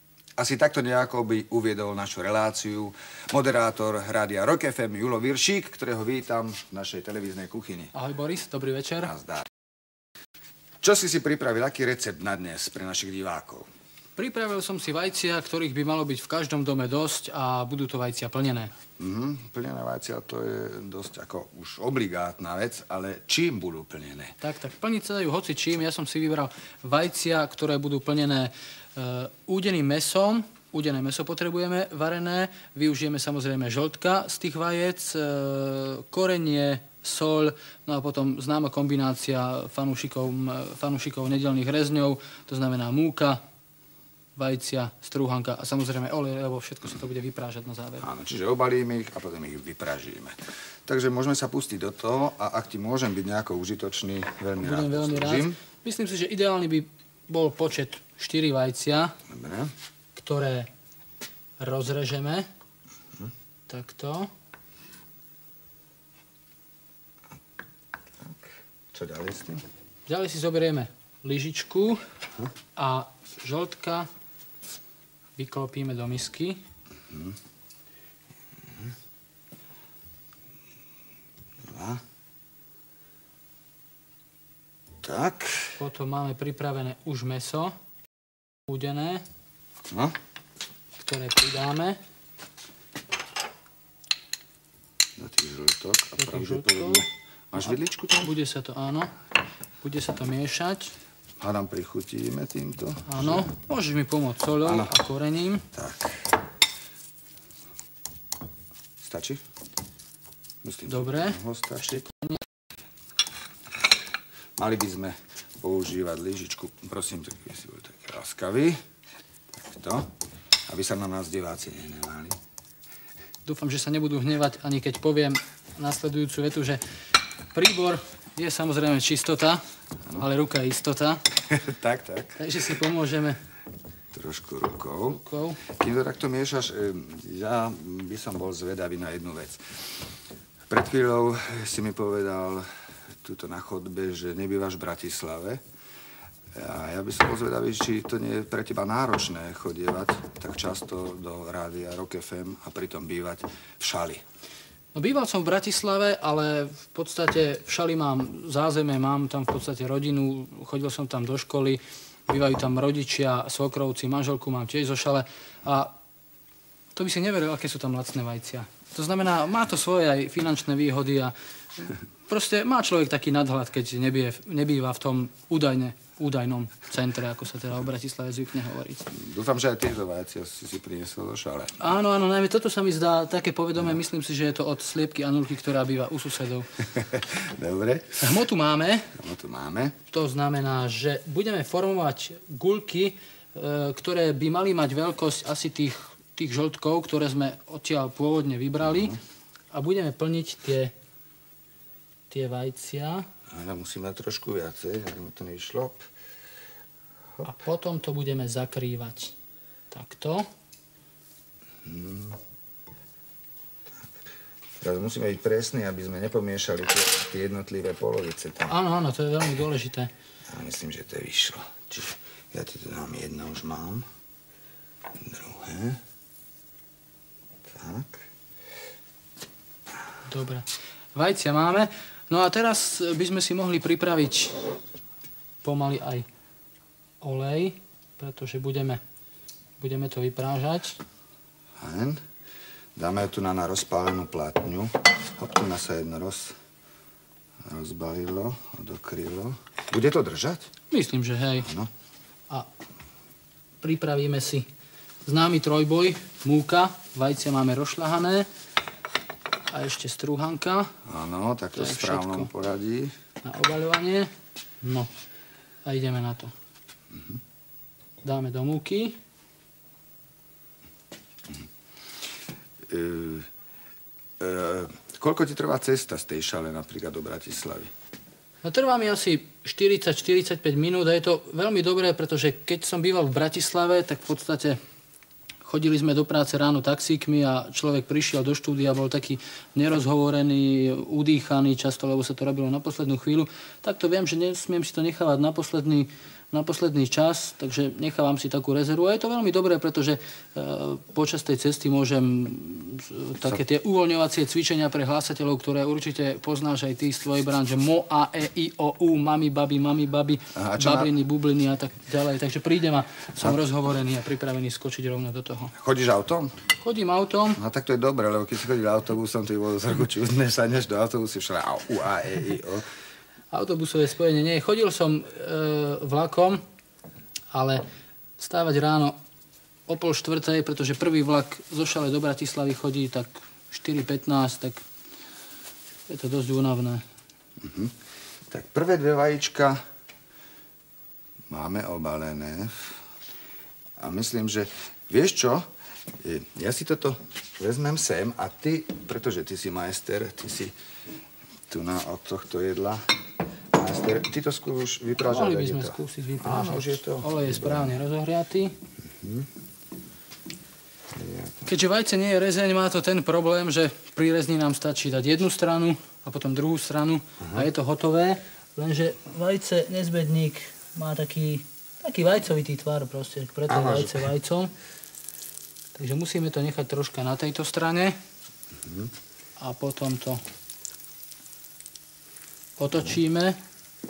Asi takto nejako by uviedol našu reláciu moderátor Rádia Rock FM Julo Viršík, ktorého vítam v našej televíznej kuchyni. Ahoj Boris, dobrý večer. Nazdar. Čo si si pripravil, aký recept na dnes pre našich divákov? Pripravil som si vajcia, ktorých by malo byť v každom dome dosť a budú to vajcia plnené. Mhm, plnené vajcia to je dosť ako už obligátna vec, ale čím budú plnené? Tak, tak, plniť sa dajú hoci čím. Ja som si vybral vajcia, ktoré budú plnené e, údeným mesom. Údené meso potrebujeme, varené. Využijeme samozrejme žltka z tých vajec, e, korenie, sol, no a potom známa kombinácia fanúšikov, fanúšikov nedelných rezňov, to znamená múka, vajcia, strúhanka a samozrejme olej, lebo všetko sa to bude vyprážať na záver. Áno, čiže obalíme ich a potom ich vypražíme. Takže môžeme sa pustiť do toho a ak ti môžem byť nejako užitočný, veľmi Budem rád veľmi poslúžim. rád. Myslím si, že ideálny by bol počet 4 vajcia, Dobre. ktoré rozrežeme. Takto. Čo ďalej s tým? Ďalej si zoberieme lyžičku a žltka vyklopíme do misky. Dva. Tak. Potom máme pripravené už meso, udené, No. ktoré pridáme. Do tých žltok. A pravdepodobne... Máš vidličku tam? Bude sa to, áno, bude sa to miešať. Hádam prichutíme týmto. Áno, môžeš mi pomôcť solou a korením. Tak. Stačí? Myslím, Dobre. stačiť. Mali by sme používať lyžičku. Prosím, tak by si boli takí láskaví. Takto. Aby sa na nás diváci nehnevali. Dúfam, že sa nebudú hnevať, ani keď poviem nasledujúcu vetu, že príbor je samozrejme čistota, ale ruka je istota. tak, tak. Takže si pomôžeme Trošku rukou. rukou. Kým to takto miešaš, e, ja by som bol zvedavý na jednu vec. Pred chvíľou si mi povedal tuto na chodbe, že nebývaš v Bratislave. A ja by som bol zvedavý, či to nie je pre teba náročné chodievať tak často do rádia Rock FM a pritom bývať v Šali. No býval som v Bratislave, ale v podstate v Šali mám zázemie, mám tam v podstate rodinu, chodil som tam do školy, bývajú tam rodičia, svokrovci, manželku mám tiež zo Šale a to by si neveril, aké sú tam lacné vajcia. To znamená, má to svoje aj finančné výhody a proste má človek taký nadhľad, keď nebýva v tom údajne, údajnom centre, ako sa teda o Bratislave zvykne hovoriť. Dúfam, že aj tieto vajcia si si priniesol do Šale. Áno, áno, najmä toto sa mi zdá také povedomé, myslím si, že je to od sliepky Anulky, ktorá býva u susedov. Dobre, Hmotu máme, no tu máme. to znamená, že budeme formovať guľky, e, ktoré by mali mať veľkosť asi tých, tých žltkov, ktoré sme odtiaľ pôvodne vybrali a budeme plniť tie, tie vajcia Ale musíme trošku viacej, aby mi to nešlo. a potom to budeme zakrývať takto. Teraz musíme byť presní, aby sme nepomiešali tie, tie jednotlivé polovice tam. Áno, áno, to je veľmi dôležité. Ja myslím, že to vyšlo. Čiže ja ti to dám jedno, už mám. Druhé. Tak. Dobre. Vajcia máme. No a teraz by sme si mohli pripraviť pomaly aj olej, pretože budeme, budeme to vyprážať. Fajn. Dáme tu na, na rozpálenú platňu. Hop, tu na sa jedno roz, rozbalilo, odokrylo. Bude to držať? Myslím, že hej. Áno. A pripravíme si známy trojboj, múka, vajcia máme rozšľahané a ešte strúhanka Áno, tak to To v správnom všetko. poradí. na obaľovanie. No a ideme na to. Dáme do múky. E, e, koľko ti trvá cesta z tej šale napríklad do Bratislavy? No trvá mi asi 40-45 minút a je to veľmi dobré, pretože keď som býval v Bratislave, tak v podstate chodili sme do práce ráno taxíkmi a človek prišiel do štúdia, bol taký nerozhovorený, udýchaný často, lebo sa to robilo na poslednú chvíľu, tak to viem, že nesmiem si to nechávať na posledný na posledný čas, takže nechávam si takú rezervu. A je to veľmi dobré, pretože e, počas tej cesty môžem e, také tie uvoľňovacie cvičenia pre hlásateľov, ktoré určite poznáš aj ty z tvojej branže. Mo, A, E, I, O, U, mami, babi, mami, babi, a babliny, na... bubliny a tak ďalej. Takže prídem a som a... rozhovorený a pripravený skočiť rovno do toho. Chodíš autom? Chodím autom. No tak to je dobré, lebo keď si chodil autobusom, ty bolo zrgu čudné, sa do autobusu, však U, A, E, I, O autobusové spojenie nie. Chodil som e, vlakom, ale stávať ráno o pol štvrtej, pretože prvý vlak zo Šale do Bratislavy chodí tak 4.15, tak je to dosť únavné. Uh-huh. Tak prvé dve vajíčka máme obalené. A myslím, že vieš čo? E, ja si toto vezmem sem a ty, pretože ty si majster, ty si tu na od tohto jedla Master, ty to skúš vyprážať. Mohli by sme skúsiť vyprážať. Áno, už je to... Olej je správne rozohriatý. Mhm. Keďže vajce nie je rezeň, má to ten problém, že pri rezni nám stačí dať jednu stranu a potom druhú stranu uh-huh. a je to hotové. Lenže vajce nezbedník má taký, taký vajcovitý tvar proste, preto je vajce vajcom. Takže musíme to nechať troška na tejto strane uh-huh. a potom to otočíme